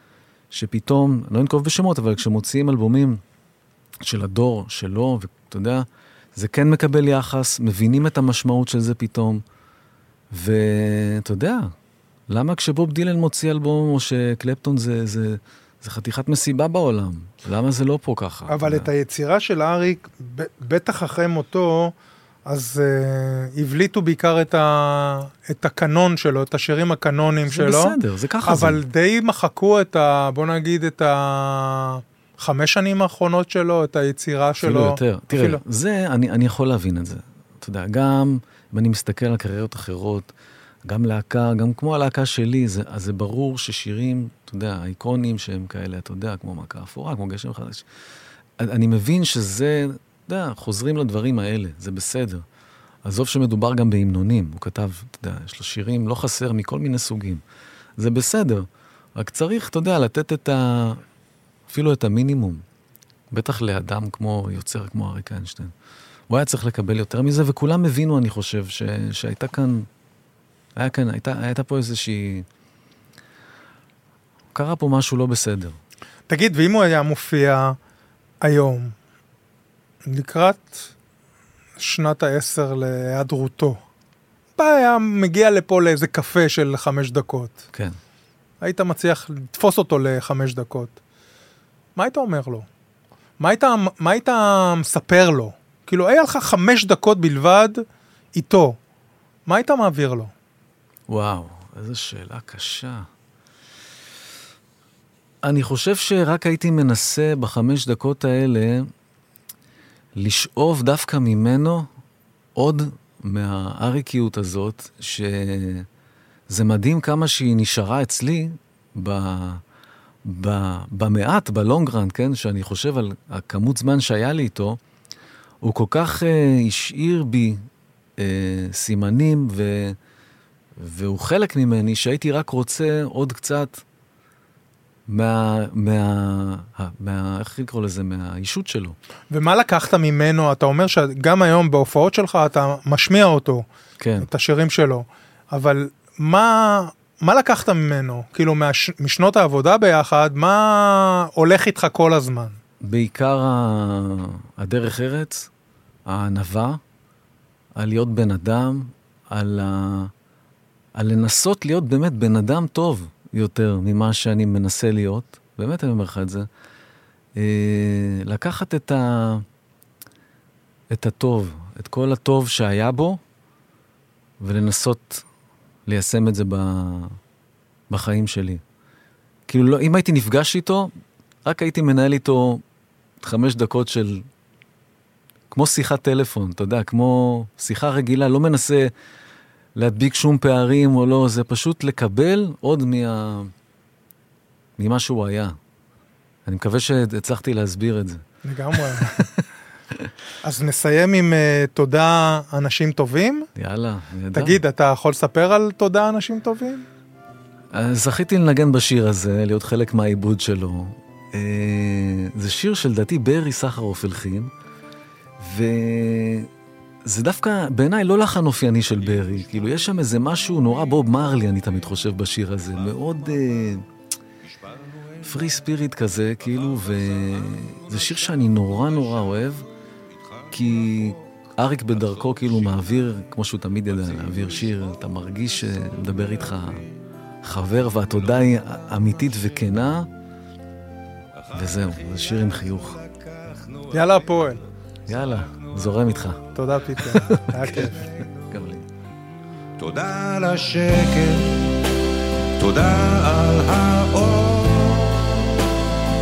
שפתאום, לא אנקוב בשמות, אבל כשמוציאים אלבומים של הדור שלו, ואתה יודע, זה כן מקבל יחס, מבינים את המשמעות של זה פתאום, ואתה יודע, למה כשבוב דילן מוציא אלבום, או שקלפטון זה, זה, זה חתיכת מסיבה בעולם, למה זה לא פה ככה? אבל את היצירה של אריק, בטח אחרי מותו, אז uh, הבליטו בעיקר את, ה, את הקנון שלו, את השירים הקנונים זה שלו. זה בסדר, זה ככה אבל זה. אבל די מחקו את ה... בוא נגיד את החמש שנים האחרונות שלו, את היצירה אפילו שלו. אפילו יותר. תראה, אפילו... זה, אני, אני יכול להבין את זה. אתה יודע, גם אם אני מסתכל על קריירות אחרות, גם להקה, גם כמו הלהקה שלי, זה, אז זה ברור ששירים, אתה יודע, איקונים שהם כאלה, אתה יודע, כמו מכה אפורה, כמו גשם חדש. אני מבין שזה, אתה יודע, חוזרים לדברים האלה, זה בסדר. עזוב שמדובר גם בהמנונים, הוא כתב, אתה יודע, יש לו שירים לא חסר מכל מיני סוגים. זה בסדר. רק צריך, אתה יודע, לתת את ה... אפילו את המינימום. בטח לאדם כמו יוצר כמו אריק איינשטיין. הוא היה צריך לקבל יותר מזה, וכולם הבינו, אני חושב, ש... שהייתה כאן... היה כאן, הייתה, הייתה פה איזושהי... קרה פה משהו לא בסדר. תגיד, ואם הוא היה מופיע היום, לקראת שנת העשר להיעדרותו, היה מגיע לפה לאיזה קפה של חמש דקות. כן. היית מצליח לתפוס אותו לחמש דקות. מה היית אומר לו? מה היית, מה היית מספר לו? כאילו, היה לך חמש דקות בלבד איתו. מה היית מעביר לו? וואו, איזו שאלה קשה. אני חושב שרק הייתי מנסה בחמש דקות האלה לשאוב דווקא ממנו עוד מהאריקיות הזאת, שזה מדהים כמה שהיא נשארה אצלי ב, ב, במעט, בלונגרנד, כן? שאני חושב על הכמות זמן שהיה לי איתו, הוא כל כך אה, השאיר בי אה, סימנים, ו, והוא חלק ממני, שהייתי רק רוצה עוד קצת מה... מה... מה איך לקרוא לזה? מהאישות שלו. ומה לקחת ממנו? אתה אומר שגם היום בהופעות שלך אתה משמיע אותו. כן. את השירים שלו. אבל מה... מה לקחת ממנו? כאילו, מהש... משנות העבודה ביחד, מה הולך איתך כל הזמן? בעיקר ה... הדרך ארץ, הענווה, על להיות בן אדם, על, ה... על לנסות להיות באמת בן אדם טוב. יותר ממה שאני מנסה להיות, באמת אני אומר לך את זה, אה, לקחת את, ה, את הטוב, את כל הטוב שהיה בו, ולנסות ליישם את זה ב, בחיים שלי. כאילו, לא, אם הייתי נפגש איתו, רק הייתי מנהל איתו חמש דקות של... כמו שיחת טלפון, אתה יודע, כמו שיחה רגילה, לא מנסה להדביק שום פערים או לא, זה פשוט לקבל עוד מה... ממה שהוא היה. אני מקווה שהצלחתי להסביר את זה. לגמרי. אז נסיים עם uh, תודה אנשים טובים. יאללה, נהדר. תגיד, אתה יכול לספר על תודה אנשים טובים? זכיתי לנגן בשיר הזה, להיות חלק מהעיבוד שלו. Uh, זה שיר שלדעתי ברי סחרוף הלחין, ו... זה דווקא בעיניי לא לחן אופייני של ברי, כאילו יש שם איזה משהו נורא בוב מרלי, אני תמיד חושב בשיר הזה, מאוד פרי uh, ספיריט כזה, כאילו, וזה שיר שאני נורא נורא אוהב, כי אריק בדרכו כאילו מעביר, כמו שהוא תמיד ידע להעביר שיר, אתה מרגיש שמדבר איתך חבר, והתודה היא אמיתית וכנה, וזהו, זה שיר עם חיוך. יאללה הפועל. יאללה. זורם איתך. תודה פיטר, היה כיף. גם לי. תודה על השקט, תודה על האור,